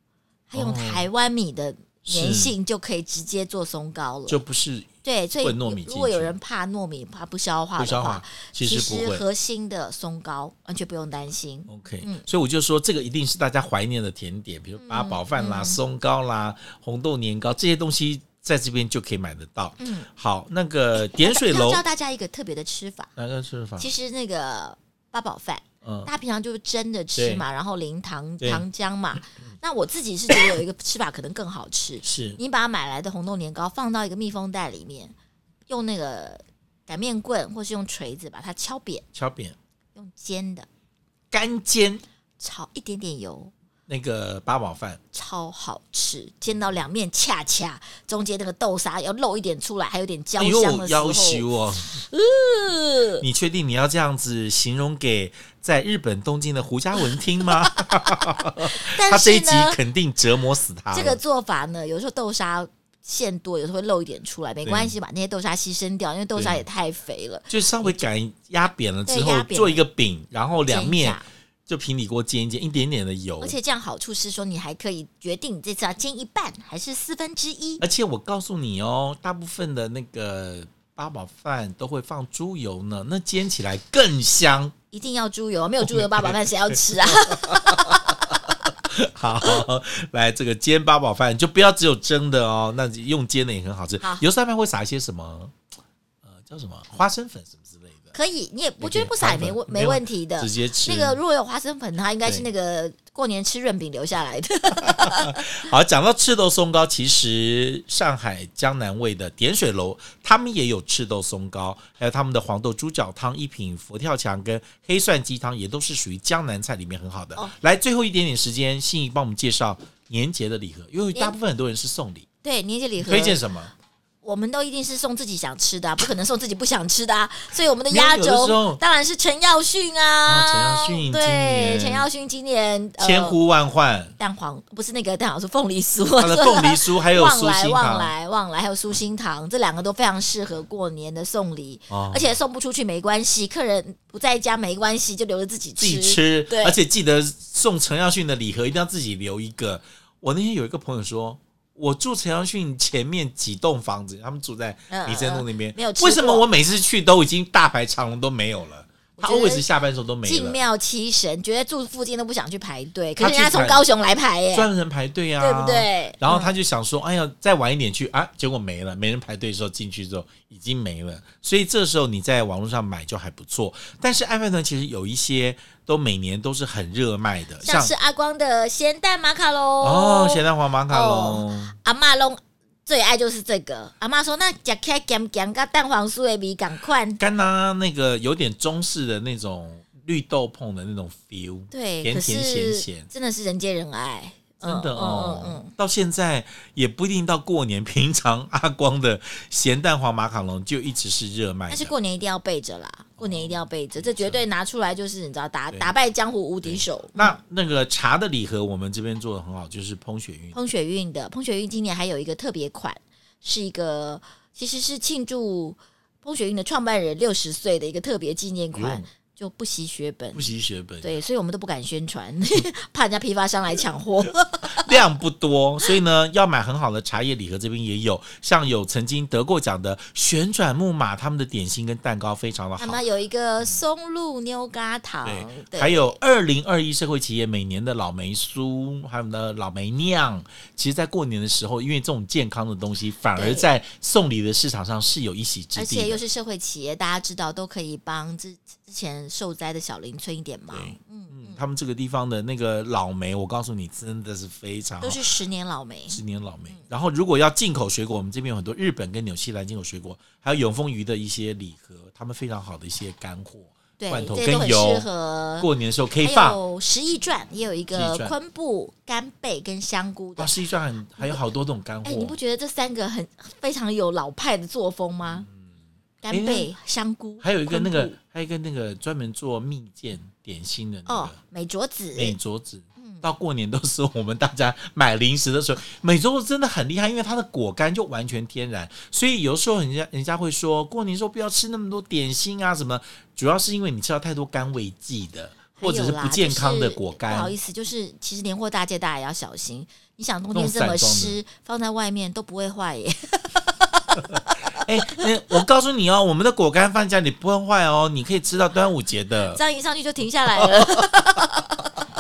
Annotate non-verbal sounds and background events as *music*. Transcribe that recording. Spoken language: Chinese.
它用哦台湾米的粘是性就可以直接做松糕了。就不是对，所以混糯米如果进有去人怕糯米怕不消化不的消话化，，啊其实不会。核心的松糕完全不用担心。 OK，、嗯所以我就说这个一定是大家怀念的甜点，比如八宝饭嗯啦、松糕啦、红豆年糕这些东西，在这边就可以买得到。嗯，好，那个点水要楼教大家一个特别的吃法，哪个吃法？其实那个八宝饭。嗯大，家平常就是蒸着吃嘛，然后淋糖对，糖浆嘛。那我自己是觉得有一个吃法可能更好吃是你把买来的红豆年糕放到一个密封袋里面，用那个擀面棍或是用锤子把它敲扁，敲扁用煎的，干煎炒一点点油，那个八宝饭。超好吃，煎到两面恰恰，中间那个豆沙要露一点出来，还有点焦哎呦，香的时候，要求哦！呃你确定你要这样子形容给在日本东京的胡嘉文听吗？他 *laughs* 但这一是集呢，肯定折磨死他了。这个做法呢，有时候豆沙馅多，有时候会露一点出来，没关系，把那些豆沙牺牲掉，因为豆沙也太肥了。就稍微擀压扁了之对后压，扁做一个饼，然后两煎面哦一下就平底锅煎一煎，一点点的油啊而。且这样好处是说，你还可以决定你这次要煎一半还是四分之一。而且我告诉你哦，大部分的那个八宝饭都会放猪油呢，那煎起来更 *laughs* 香。一定要猪油，没有猪油八宝饭谁要吃啊？ *laughs* 好，来这个煎八宝饭就不要只有蒸的哦，那用煎的也很好吃好。油菜饭会撒一些什么？呃，叫什么花生粉什么之类的。的，可以，你也我也觉可得以不撒也放没粉问没没有问 *laughs* 题的直。接吃。那个如果有花生粉，它应该是对那个过年吃润饼留下来的。 *laughs* 好，讲到赤豆松糕，其实上海江南味的点水楼，他们也有赤豆松糕，还有他们的黄豆猪脚汤、一品佛跳墙跟黑蒜鸡汤，也都是属于江南菜里面很好的。哦来，最后一点点时间，心仪帮我们介绍年节的礼盒，因为年大部分很多人是送礼，对，年节礼盒推荐什么？我们都一定是送自己想吃的啊、*laughs* 不可能送自己不想吃的啊。所以我们的没有压有的时候轴当然是陈耀迅啊，啊陈耀迅今对，年陈耀迅今年呃千呼万唤，蛋黄不是那个蛋黄，是凤梨酥，他的凤 *laughs* 梨酥还有旺酥来心旺糖，来旺来，还有酥心糖，这两个都非常适合过年的送礼，哦而且送不出去没关系，客人不在家没关系，就留着自己吃。自己吃对，而且记得送陈耀迅的礼盒一定要自己留一个。我那天有一个朋友说，我住陈耀迅前面几栋房子，他们住在嗯民生路那边，嗯没有吃过为什么我每次去都已经大排长龙都没有了？他我觉得 always 下班的时候都没进了，庙七神，觉得住附近都不想去排队，可他是人家去从排高雄来排耶、专人排队啊，对不？对？然后嗯他就想说，哎呀，再晚一点去啊，结果没了，没人排队的时候进去之后已经没了，所以这时候你在网络上买就还不错。但是爱饭团其实有一些都每年都是很热卖的，像是阿光的咸蛋马卡龙哦，咸蛋黄马卡龙，阿妈弄最爱就是这个。阿妈说：“那夹开咸咸跟蛋黄酥的米赶快。干拿那个有点中式的那种绿豆碰的那种 feel，” 对，甜可甜是咸咸。真的是人见人爱，真的哦，嗯嗯嗯到现在也不一定到过年，平常阿光的咸蛋黄马卡龙就一直是热卖的但是。过年一定要备着啦，过年一定要备着，这绝对拿出来就是你知道打嗯对打败江湖无敌手。那那个茶的礼盒，我们这边做的很好，就是烹雪韵，彭雪韵的彭雪韵今年还有一个特别款，是一个其实是庆祝彭雪韵的创办人六十岁的一个特别纪念款嗯，就不惜血本不。惜血本，对，所以我们都不敢宣传，怕人家批发商来 *laughs* 抢货。 *laughs* 量不多，所以呢，要买很好的茶叶礼盒，这边也有，像有曾经得过奖的旋转木马，他们的点心跟蛋糕非常的好他。们有一个松露牛轧糖，对，还有二零二一社会企业每年的老梅酥，还有呢老梅酿，其实，在过年的时候，因为这种健康的东西，反而对在送礼的市场上是有一席之而地且的。又是社会企业，大家知道都可以帮之之前受灾的小邻村一点忙，嗯他们这个地方的那个老梅，我告诉你，真的是非常好都。是嗯十年老梅。十年老梅，然后如果要进口水果，我们这边有很多日本跟纽西兰进口水果，还有永丰鱼的一些礼盒，他们非常好的一些干货对，罐头这些跟都很油适，合。过年的时候可以呃还放。有十亿转，也有一十个亿转昆布、干贝跟香菇的哇，。是一串很还有好多种干哎，你货不，觉得这三个很非常有老派的作风吗？干贝、香菇，嗯还有一个那昆个布还有一个那个专门做蜜饯点心的那哦嗯个，美卓子，美卓子。到过年都是我们大家买零食的时候， *laughs* 美洲真的很厉害，因为它的果干就完全天然，所以有时候人家人家会说过年时候不要吃那么多点心啊什么，主要是因为你吃到太多甘味剂的或者是还有啦不健康的果就是不好干意，思，就是其实年货大街大家也要小心。你想冬天那种这散装的么湿，放在外面都不会坏 *laughs* 耶。哎、那我告诉你哦，我们的果干放在家里不会坏哦，你可以吃到端午节的这样一上去就停下来了。